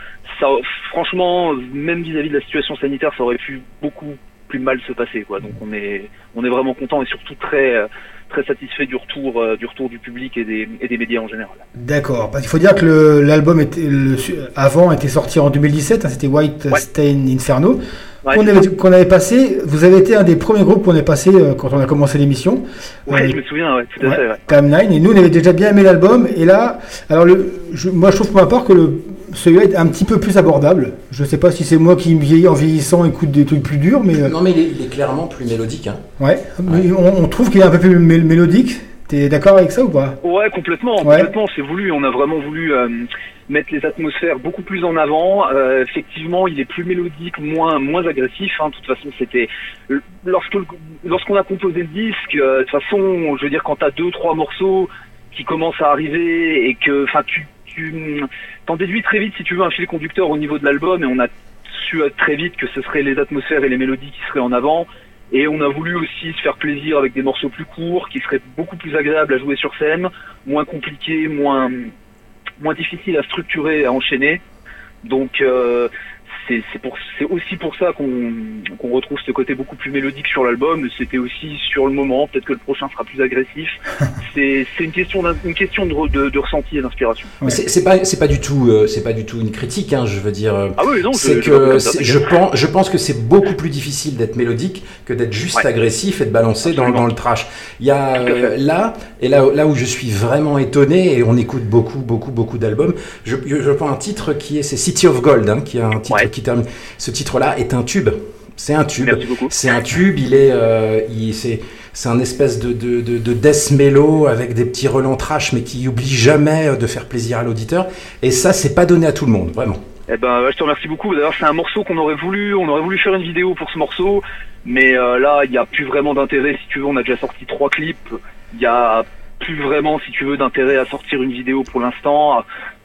ça, franchement, même vis-à-vis de la situation sanitaire, ça aurait pu beaucoup plus mal se passer quoi. Donc on est on est vraiment content et surtout très très satisfait du retour euh, du retour du public et des, et des médias en général. D'accord. Parce qu'il faut dire que l'album avant était sorti en 2017. hein, C'était White Ouais. Stain Inferno. Ouais, qu'on avait, qu'on avait passé. Vous avez été un des premiers groupes qu'on est passé euh, quand on a commencé l'émission. Ouais, Euh, je me souviens, ouais, tout à Ouais, fait. Ouais. Time 9 et nous on avait déjà bien aimé l'album et là alors le je- moi je trouve pour ma part que le celui-là est un petit peu plus abordable je sais pas si c'est moi qui me vieillis en vieillissant écoute des trucs plus durs mais euh, Non, mais il est, il est clairement plus mélodique. Hein. ouais, Mais on, on trouve qu'il est un peu plus mé- mélodique t'es d'accord avec ça ou pas? Ouais, complètement, Ouais. complètement. C'est voulu. On a vraiment voulu euh, mettre les atmosphères beaucoup plus en avant. Euh, effectivement, il est plus mélodique, moins moins agressif. hein. De toute façon, c'était lorsque lorsqu'on a composé le disque. euh, de toute façon, je veux dire, quand t'as deux trois morceaux qui commencent à arriver et que, enfin, tu tu t'en déduis très vite si tu veux un fil conducteur au niveau de l'album et on a su euh, très vite que ce seraient les atmosphères et les mélodies qui seraient en avant. Et on a voulu aussi se faire plaisir avec des morceaux plus courts, qui seraient beaucoup plus agréables à jouer sur scène, moins compliqués, moins moins difficiles à structurer, à enchaîner. Donc euh, c'est aussi pour ça qu'on retrouve ce côté beaucoup plus mélodique sur l'album. C'était aussi sur le moment. Peut-être que le prochain sera plus agressif. c'est une question d'un- une question de, re- de, de ressenti et d'inspiration. Mais C'est pas, pas du tout, euh, c'est pas du tout une critique, hein, je veux dire. euh, Ah oui, non, c'est que je pense, je pense que c'est beaucoup plus difficile d'être mélodique que d'être juste Ouais. agressif et de balancer dans, le trash. Il y a euh, là et là, là où je suis vraiment étonné et on écoute beaucoup, beaucoup, beaucoup d'albums. Je, je prends un titre qui est c'est City of Gold, hein, qui est un titre Ouais. qui termine. Ce titre-là est un tube. C'est un tube. C'est un tube. Il est, euh, c'est, c'est un espèce de, de, de, de death mellow avec des petits relents trash, mais qui oublie jamais euh, de faire plaisir à l'auditeur. Et ça, c'est pas donné à tout le monde, vraiment. Eh ben, je te remercie beaucoup. D'ailleurs, c'est un morceau qu'on aurait voulu, on aurait voulu faire une vidéo pour ce morceau, mais euh, là, il n'y a plus vraiment d'intérêt. Si tu veux, on a déjà sorti trois clips. Il y a plus vraiment, si tu veux, d'intérêt à sortir une vidéo pour l'instant.